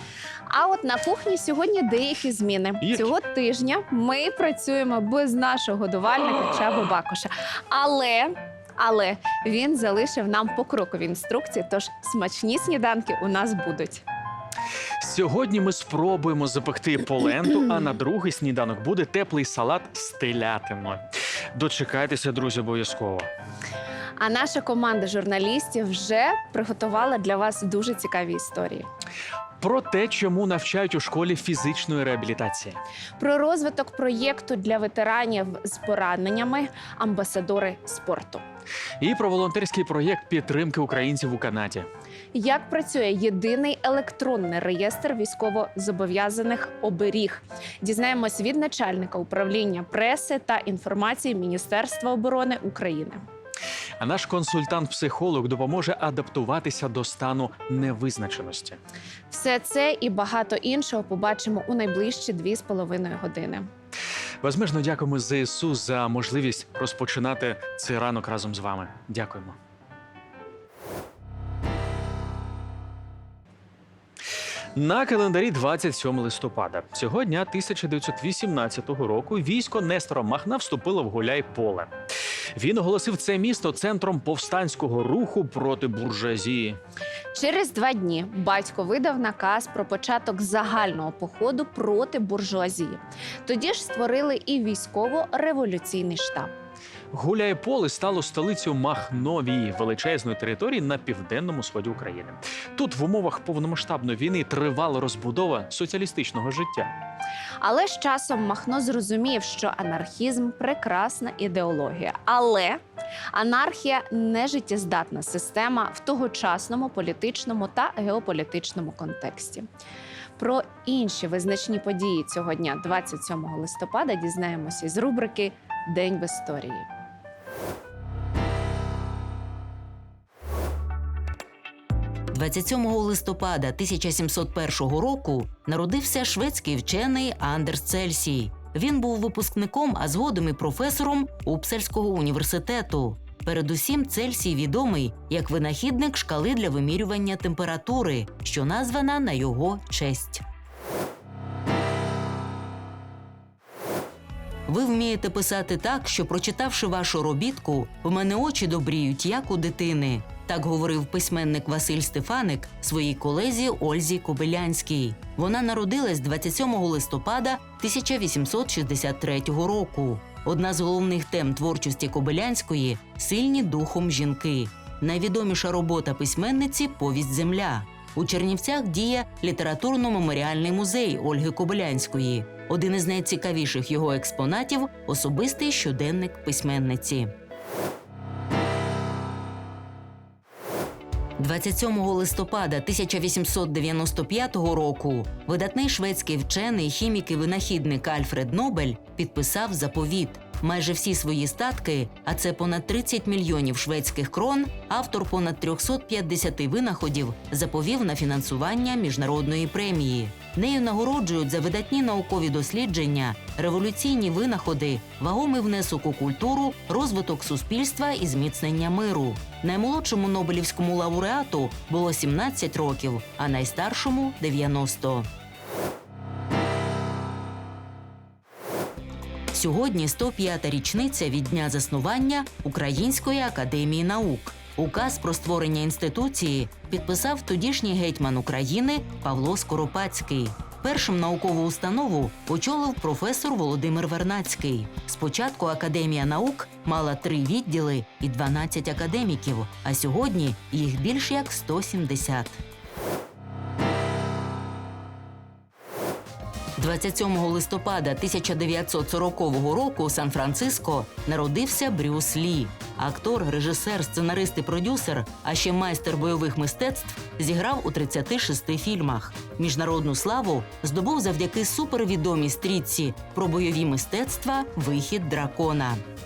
А от на кухні сьогодні деякі зміни. Які? Цього тижня ми працюємо без нашого годувальника Чаби Бакуша. Але. Але він залишив нам покрокові інструкції, тож смачні сніданки у нас будуть. Сьогодні ми спробуємо запекти поленту, а на другий сніданок буде теплий салат з телятиною. Дочекайтеся, друзі, обов'язково. А наша команда журналістів вже приготувала для вас дуже цікаві історії. Про те, чому навчають у школі фізичної реабілітації. Про розвиток проєкту для ветеранів з пораненнями амбасадори спорту. І про волонтерський проєкт підтримки українців у Канаді. Як працює єдиний електронний реєстр військовозобов'язаних оберіг? Дізнаємось від начальника управління преси та інформації Міністерства оборони України. А наш консультант-психолог допоможе адаптуватися до стану невизначеності. Все це і багато іншого побачимо у найближчі дві з половиною години. Безмежно дякуємо ЗСУ за можливість розпочинати цей ранок разом з вами. Дякуємо. На календарі 27 листопада цього дня 1918 року військо Нестора Махна вступило в Гуляй-Поле. Він оголосив це місто центром повстанського руху проти буржуазії. Через два дні батько видав наказ про початок загального походу проти буржуазії. Тоді ж створили і військово-революційний штаб. Гуляй-Поле стало столицею Махновії, величезної території на південному сході України. Тут в умовах повномасштабної війни тривала розбудова соціалістичного життя. Але з часом Махно зрозумів, що анархізм прекрасна ідеологія. Але анархія не життєздатна система в тогочасному політичному та геополітичному контексті. Про інші визначні події цього дня, 27 листопада, дізнаємося з рубрики День в історії. – 27 листопада 1701 року народився шведський вчений Андерс Цельсій. Він був випускником, а згодом і професором Упсальського університету. Передусім, Цельсій відомий як винахідник шкали для вимірювання температури, що названа на його честь. Ви вмієте писати так, що, прочитавши вашу робітку, в мене очі добріють, як у дитини. Так говорив письменник Василь Стефаник своїй колезі Ользі Кобилянській. Вона народилась 27 листопада 1863 року. Одна з головних тем творчості Кобилянської сильні духом жінки. Найвідоміша робота письменниці Повість Земля. У Чернівцях діє літературно-меморіальний музей Ольги Кобилянської. Один із найцікавіших його експонатів особистий щоденник письменниці. 27 листопада 1895 року видатний шведський вчений хімік і винахідник Альфред Нобель підписав заповіт. Майже всі свої статки, а це понад 30 мільйонів шведських крон, автор понад 350 винаходів заповів на фінансування міжнародної премії. Нею нагороджують за видатні наукові дослідження, революційні винаходи, вагомий внесок у культуру, розвиток суспільства і зміцнення миру. Наймолодшому Нобелівському лауреату було 17 років, а найстаршому 90. Сьогодні 105-та річниця від дня заснування Української академії наук. Указ про створення інституції підписав тодішній гетьман України Павло Скоропадський. Першим наукову установу очолив професор Володимир Вернацький. Спочатку Академія наук мала три відділи і 12 академіків, а сьогодні їх більш як 170. 27 листопада 1940 року у Сан-Франциско народився Брюс Лі. Актор, режисер, сценарист і продюсер, а ще майстер бойових мистецтв, зіграв у 36 фільмах. Міжнародну славу здобув завдяки супервідомій стрічці про бойові мистецтва Вихід дракона.